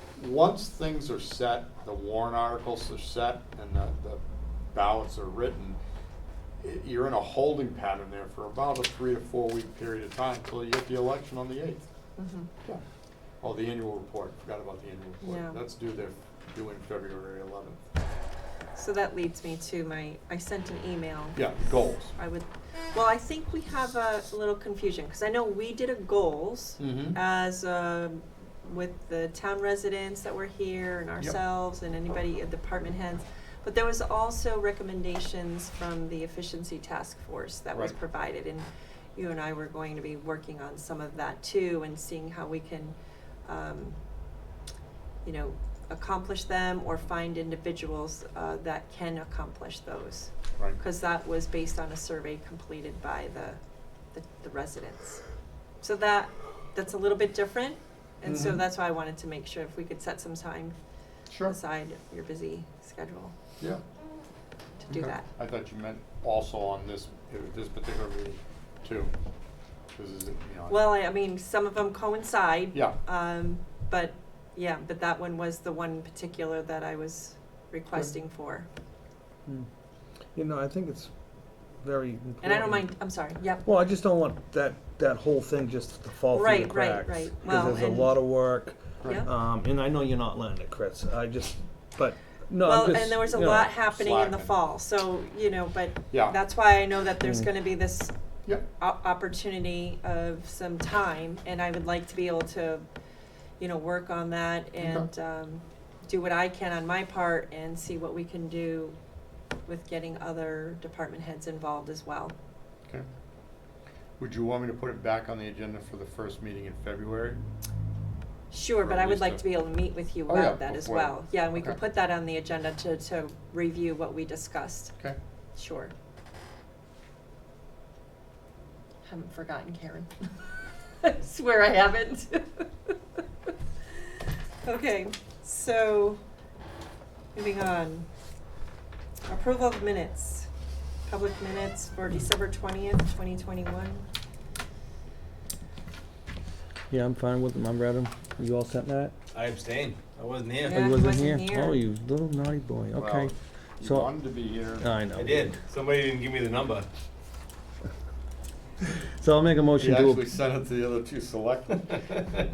once things are set, the warrant articles are set, and the, the ballots are written, i- you're in a holding pattern there for about a three to four week period of time until you get the election on the eighth. Mhm. Yeah. Oh, the annual report, forgot about the annual report. Yeah. That's due there, due in February eleventh. So that leads me to my, I sent an email. Yeah, goals. I would, well, I think we have a little confusion, because I know we did a goals Mm-hmm. as, um, with the town residents that were here and Yep. ourselves and anybody, uh, department heads. But there was also recommendations from the efficiency task force that was Right. provided, and you and I were going to be working on some of that too, and seeing how we can, um, you know, accomplish them or find individuals, uh, that can accomplish those Right. because that was based on a survey completed by the, the, the residents. So that, that's a little bit different, and so Mm-hmm. Mhm. that's why I wanted to make sure if we could set some time Sure. aside your busy schedule Yeah. to do Okay. that. I thought you meant also on this, uh, this particular meeting too. This is, you know. Well, I, I mean, some of them coincide. Yeah. Um, but, yeah, but that one was the one particular that I was requesting for. Hmm. You know, I think it's very important. And I don't mind, I'm sorry, yep, Well, I just don't want that, that whole thing just to fall through the Right, right, cracks. right. Well, Because there's a and- lot of work, Right. yeah. um, and I know you're not letting it, Chris, I just, but, no, I'm Well, just, and there was a you know, lot happening in the slacking. fall, so, you know, but Yeah. that's why I know that there's Mm. gonna be this Yep. o- opportunity of some time, and I would like to be able to, you know, work on that and, um, do what I can on my part and see what we can do with getting other department heads involved as well. Okay. Would you want me to put it back on the agenda for the first meeting in February? Sure, but Or at I would least like a- to be able to meet with you Oh, yeah, about that as before. well. Yeah, and we can Okay. put that on the agenda to, to review what we discussed, Okay. sure. Haven't forgotten Karen. I swear I haven't. Okay, so, moving on. Approval of minutes, public minutes for December twentieth, twenty twenty-one. Yeah, I'm fine with them, I'm ready, you all set, Matt? I abstain. I wasn't here. Oh, Yeah, you he wasn't wasn't here. Oh, you little naughty boy, okay, Well, You so- wanted to be here. I know. I did. Somebody didn't give me the number. So I'll make a He motion to, actually ap- sent it to the other two selectmen.